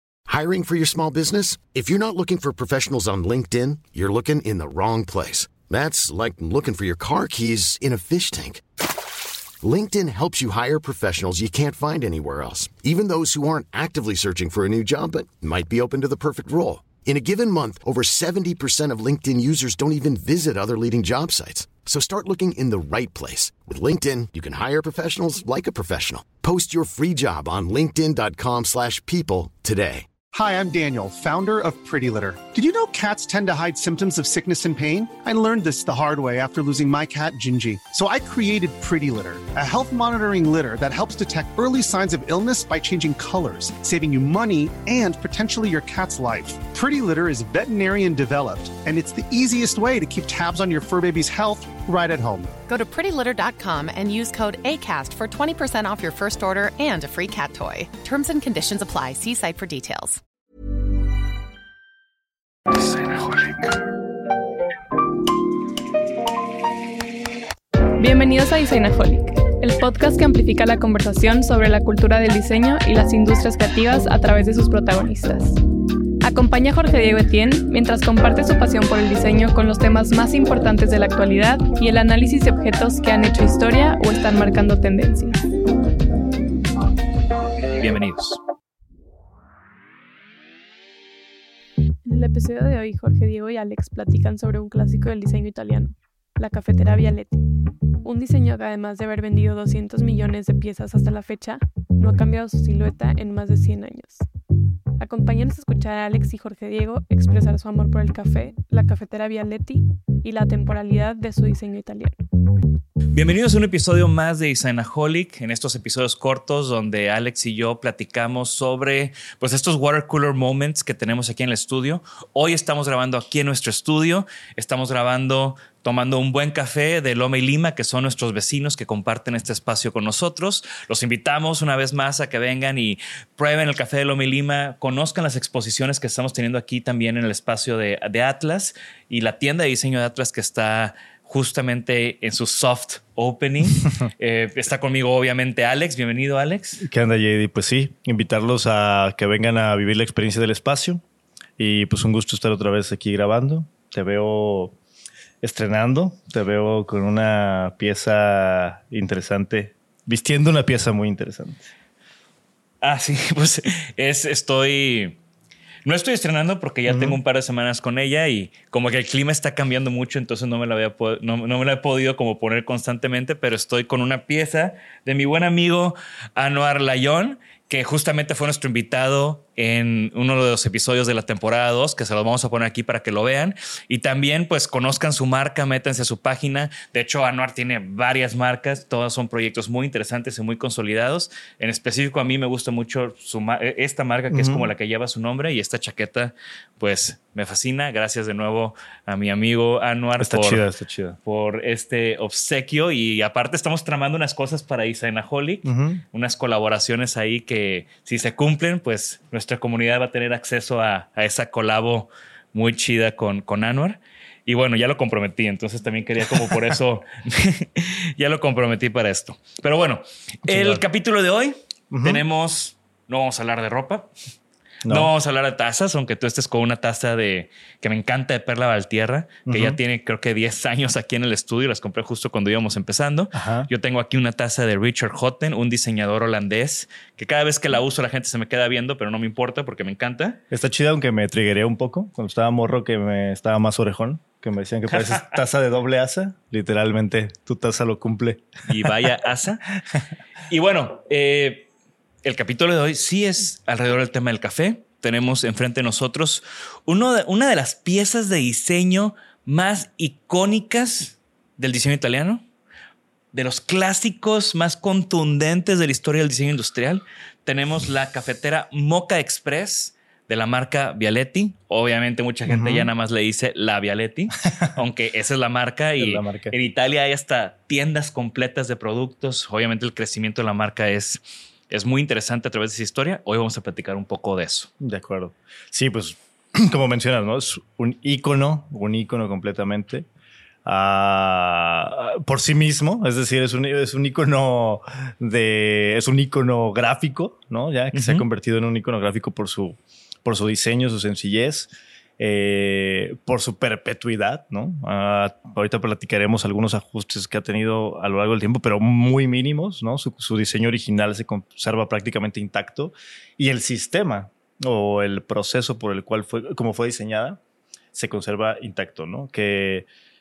Hiring for your small business? If you're not looking for professionals on LinkedIn, you're looking in the wrong place. That's like looking for your car keys in a fish tank. LinkedIn helps you hire professionals you can't find anywhere else, even those who aren't actively searching for a new job but might be open to the perfect role. In a given month, over 70% of LinkedIn users don't even visit other leading job sites. So start looking in the right place. With LinkedIn, you can hire professionals like a professional. Post your free job on linkedin.com slash people today. Hi, I'm Daniel, founder of Pretty Litter. Did you know cats tend to hide symptoms of sickness and pain? I learned this the hard way after losing my cat, Gingy. So I created Pretty Litter, a health monitoring litter that helps detect early signs of illness by changing colors, saving you money and potentially your cat's life. Pretty Litter is veterinarian developed, and it's the easiest way to keep tabs on your fur baby's health right at home. Go to prettylitter.com and use code ACAST for 20% off your first order and a free cat toy. Terms and conditions apply. See site for details. Bienvenidos a Designaholic, el podcast que amplifica la conversación sobre la cultura del diseño y las industrias creativas a través de sus protagonistas. Acompaña a Jorge Diego Etienne mientras comparte su pasión por el diseño con los temas más importantes de la actualidad y el análisis de objetos que han hecho historia o están marcando tendencias. Bienvenidos. El episodio de hoy, Jorge Diego y Alex platican sobre un clásico del diseño italiano, la cafetera Vialetti. Un diseño que además de haber vendido 200 millones de piezas hasta la fecha, no ha cambiado su silueta en más de 100 años. Acompáñanos a escuchar a Alex y Jorge Diego expresar su amor por el café, la cafetera Vialetti y la temporalidad de su diseño italiano. Bienvenidos a un episodio más de Designaholic, en estos episodios cortos donde Alex y yo platicamos sobre pues estos watercolor moments que tenemos aquí en el estudio. Hoy estamos grabando aquí en nuestro estudio, estamos grabando tomando un buen café de Loma y Lima, que son nuestros vecinos que comparten este espacio con nosotros. Los invitamos una vez más a que vengan y prueben el café de Loma y Lima, conozcan las exposiciones que estamos teniendo aquí también en el espacio de, de Atlas y la tienda de diseño de Atlas que está justamente en su soft opening. Eh, está conmigo obviamente Alex. Bienvenido Alex. ¿Qué onda JD? Pues sí, invitarlos a que vengan a vivir la experiencia del espacio y pues un gusto estar otra vez aquí grabando. Te veo estrenando, te veo con una pieza interesante, vistiendo una pieza muy interesante. Ah, sí, pues es, estoy... No estoy estrenando porque ya tengo un par de semanas con ella y como que el clima está cambiando mucho, entonces no me la, había no, no me la he podido como poner constantemente, pero estoy con una pieza de mi buen amigo Anuar Layón, que justamente fue nuestro invitado en uno de los episodios de la temporada 2, que se los vamos a poner aquí para que lo vean. Y también, pues, conozcan su marca, métanse a su página. De hecho, Anuar tiene varias marcas, todas son proyectos muy interesantes y muy consolidados. En específico, a mí me gusta mucho su esta marca, que es como la que lleva su nombre, y esta chaqueta, pues, me fascina. Gracias de nuevo a mi amigo Anuar está por, chida, está chida. por este obsequio. Y aparte, estamos tramando unas cosas para Designaholic, unas colaboraciones ahí que, si se cumplen, pues, nuestra comunidad va a tener acceso a, a esa colabo muy chida con, con Anwar. Y bueno, ya lo comprometí, entonces también quería como por eso, ya lo comprometí para esto. Pero bueno, el capítulo de hoy tenemos, no vamos a hablar de ropa, no. vamos a hablar de tazas, aunque tú estés con una taza de que me encanta de Perla Valtierra, que ya tiene creo que 10 años aquí en el estudio. Las compré justo cuando íbamos empezando. Yo tengo aquí una taza de Richard Hotten, un diseñador holandés, que cada vez que la uso la gente se me queda viendo, pero no me importa porque me encanta. Está chida, aunque me trigueré un poco. Cuando estaba morro que me estaba más orejón, que me decían que pareces taza de doble asa. Literalmente, tu taza lo cumple. Y vaya asa. y bueno, eh, el capítulo de hoy sí es alrededor del tema del café. Tenemos enfrente de nosotros uno de, una de las piezas de diseño más icónicas del diseño italiano. de los clásicos más contundentes de la historia del diseño industrial. Tenemos la cafetera Mocha Express de la marca Vialetti. Obviamente mucha gente ya nada más le dice la Vialetti, aunque esa es la marca y la marca. en Italia hay hasta tiendas completas de productos. Obviamente el crecimiento de la marca es, es muy interesante a través de esa historia. Hoy vamos a platicar un poco de eso. De acuerdo. Sí, pues como mencionas, ¿no? Es un ícono, un ícono completamente. ah, por sí mismo, es decir, es un, es un ícono de, es un ícono gráfico, ¿no? Ya que se ha convertido en un ícono gráfico por su, por su diseño, su sencillez, eh, por su perpetuidad, ¿no? Ah, ahorita platicaremos algunos ajustes que ha tenido a lo largo del tiempo, pero muy mínimos, ¿no? Su, diseño original se conserva prácticamente intacto y el sistema o el proceso por el cual fue, como fue diseñada, se conserva intacto, ¿no? Que